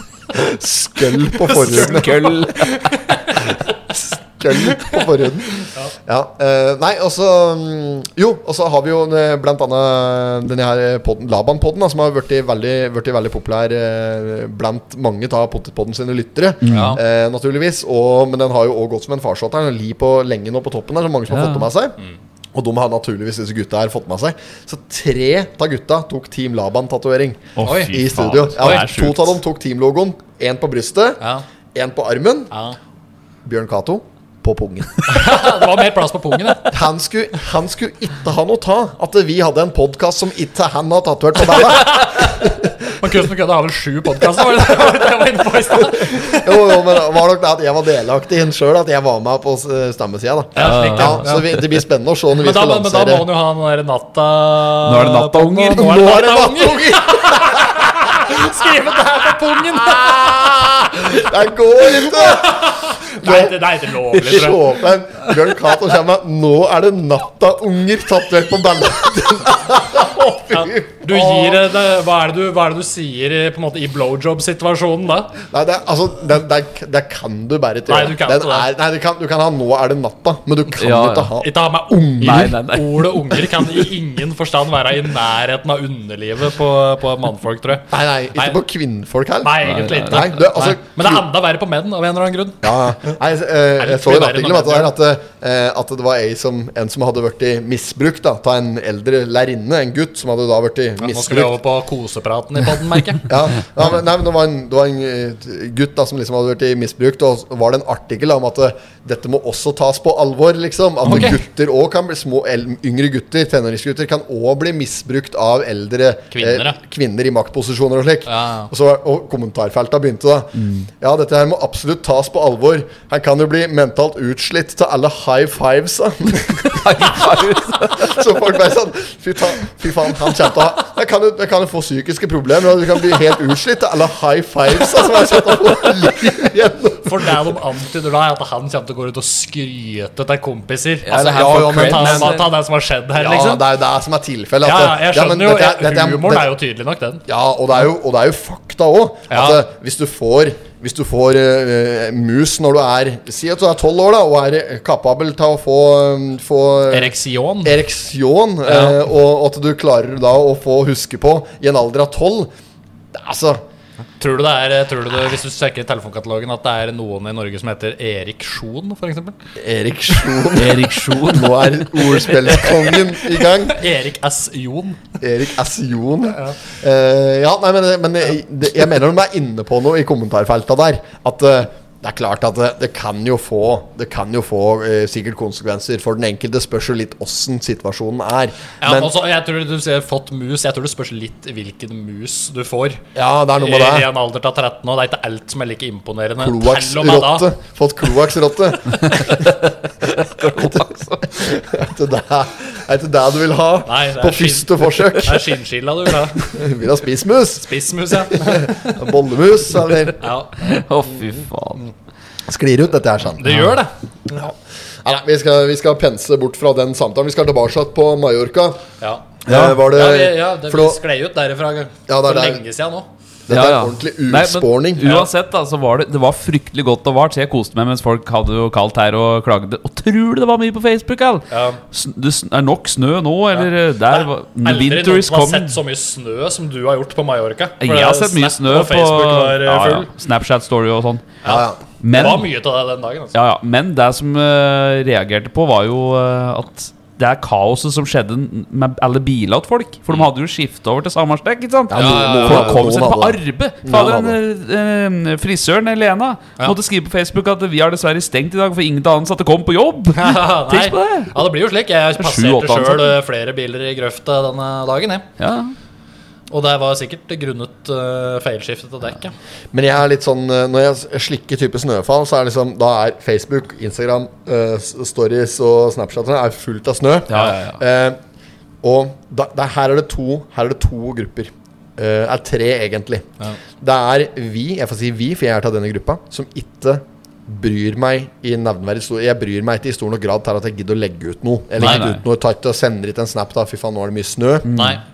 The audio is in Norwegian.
Skøll på forhuden. Køll. Køll på forhuden. Ja. eh, nei, og så mm, Jo, og så har vi jo eh, blant annet denne her eh, podden, Laban-podden, da, som har blitt veldig, vært veldig populær eh, blant mange av Pottetpodden sine lyttere. Mm. Ja. eh, naturligvis. Og, men den har jo òg gått som en farsott her. Den ligger på lenge nå på toppen her, så mange som har Ja. fått det med seg. Og de har naturligvis disse gutta her fått med seg. Så tre av gutta tok Team Laban-tatovering Å, fy faen. i studio. Det Ja, er to sjukt. av dem tok Team-logoen. Én på brystet, Ja. én på armen. Ja. Bjørn Cato på pungen. Det var mer plass på pungen, det. Han skulle, han skulle ikke ha noe ta at vi hadde en podkast som ikke han har tatovert på deg. Men Kunsten Kødda har vel sju podkaster, var det det var det jeg var inne på i stad? Jo, jo, men det var nok det at jeg var delaktig i den sjøl, at jeg var med på eh, stemmesida, da. Ja, slik, Ja, ja. så vi, det blir spennende å se når vi Men da, skal men da må lansere. han jo ha den der natta Nå er det nattaunger. Nå Nå er det natt, nattaunger! unger! Skrive det her på pungen! Det går ikke! Nei, det, det er ikke lovlig, tror jeg. Sjåpen, Bjørn Cato kommer med 'Nå er det natta, unger' tatovert på ballen. Du gir det, det, hva, er det du, hva er det du sier eh, på en måte i blowjob-situasjonen da? Nei, det, er- altså, det, det, er- det kan du bare ikke Nei, gjøre. du kan Den ikke det. er- nei, du kan- du kan ha 'Nå er det natta', men du kan Ja, ikke ja. ha Ikke ha med unger. Nei, nei, nei. Ordet unger kan i ingen forstand være i nærheten av underlivet på, på mannfolk, tror jeg. Nei, nei, ikke Nei. på kvinnfolk heller. Nei, egentlig ikke. Nei, du, altså, Nei. Men det er enda verre på menn, av en eller annen grunn. Ja, nei, jeg, eh, jeg så i en artikkel om dette her at, eh, at det var ei som, en som hadde blitt misbrukt da, av en eldre lærerinne, en gutt, som hadde da blitt Nå skal vi misbrukt. over på kosepraten i podden, merker jeg. Ja, ja, men, nei, men det var en, det var en eh, gutt da, som liksom hadde vært i misbrukt, og så var det en artikkel om at eh, dette må også tas på alvor. liksom At Ok. gutter også kan bli små, el, yngre gutter, tenåringsgutter, kan òg bli misbrukt av eldre eh, Kvinner, ja. kvinner i maktposisjoner og slik. Ja. Mm. Og, så, og kommentarfelta begynte da. Ja, dette her må absolutt tas på alvor. Han kan jo bli mentalt utslitt til alle high fives. Da. Så folk bare sånn Fy, ta, fy faen, han kommer til å ha jeg kan, jo, jeg kan jo få psykiske problemer, og du kan bli helt utslitt av alle high fives. Altså, jeg satt og liv igjen. For det de antyder da, er at han kommer til å gå ut og skryte til kompiser. Altså, Ja, det her ja, får ja, men cred, Ta, men- ta, ta det som har skjedd her, Ja, liksom. det er jo det som er Ja, tilfellet. ja, at- jeg ja, men skjønner jo. dette er- dette jeg- Humoren dette- er jo tydelig nok, den. Ja, og det er jo, og det er jo fakta òg. Ja. Hvis du får, hvis du får eh, mus når du er Si at du er tolv år da og er kapabel til å få, eh, få Ereksjon. ereksjon, eh, og at du klarer da å få huske på i en alder av tolv Altså Tror du det er, tror du det, hvis du sjekker i telefonkatalogen, at det er noen i Norge som heter Erik Sjon, for eksempel? Ereksjon Erik Sjon. Nå er ordspillkongen i gang. Erik S. Jon. Erik S. Jon. Eh, ja, nei, men, men jeg, det- jeg mener de er inne på noe i kommentarfelta der. At eh, det er klart at eh, det, det kan jo få Det kan jo få eh, sikkert konsekvenser for den enkelte. Spørs jo litt åssen situasjonen er. Ja, men også, jeg tror du sier fått mus. Jeg tror det spørs litt hvilken mus du får. ja, det er I, noe med I det. en alder av 13 år. Det er ikke alt som er like imponerende. Til og med da. Kloakksrotte. Fått kloakksrotte. er ikke det er ikke det du vil ha Nei, det er på skinn. første forsøk? Det er skinnskilla du vil ha. Vil ha spissmus? Spissmus, ja. Bollemus? Eller ja. Å, fy faen. sklir ut, dette her, sant? Det gjør det. Nei, nei, vi, skal, vi skal pense bort fra den samtalen. Vi skal tilbake på Mallorca. Ja. Ja. var det, Ja, vi, ja, det, for vi nå- sklei ut derifra Ja, det er for der. lenge siden nå. Dette Ja, er ja. ordentlig Nei, men ursporning. Uansett, da, så var det, det var fryktelig godt og vart, så jeg koste meg mens folk hadde jo kaldt her og klagde. Og tror du det var mye på Facebook, al? Ja. Sn- Det sn- er nok snø nå, eller eh, der var- Aldri Winter noen is som har coming. sett så mye snø som du har gjort på Mallorca. For Jeg har det- sett mye Snap snø og på Facebook var eh, ja, ja. full. Snapchat Story og sånn. Ja, ja. Men, Det var mye av det den dagen. Altså. ja, ja, men det som eh, reagerte på, var jo eh, at det er kaoset som skjedde n- med alle biler til folk. For Mm. de hadde jo skiftet over til Samarsdekk, ikke sant? Ja, noen- noen Folk hadde- kom seg noen på hadde det. arbeid. Noen Fader, den, hadde eh, eh, frisøren Lena måtte skrive på Facebook at vi har dessverre stengt i dag, for ingen av ansatte kom på jobb. Nei. Tenk på det. Ja, det blir jo slik. Jeg sju, åtte eh, altså. passerte ansatte. sjøl flere biler i grøfta denne dagen. Jeg. Ja. Og det var sikkert grunnet uh, feilskiftet av dekk. Ja. Mm. Men jeg er litt sånn eh, Når jeg slikker type snøfall, så er liksom Da er Facebook, Instagram, eh, s- stories og Snapchat er fullt av snø. Ja, ja, ja. Eh, og da, da, her, er det to, her er det to grupper. Eh, er tre, egentlig. Det er vi, jeg får si vi, for jeg er til denne gruppa, som ikke bryr meg i nevneverdig stor Jeg bryr meg ikke i stor nok grad til at jeg gidder å legge ut noe. Jeg Nei, legger nei. ut noe tight og sender ikke en snap da. Fy faen, nå er det mye snø. Nei.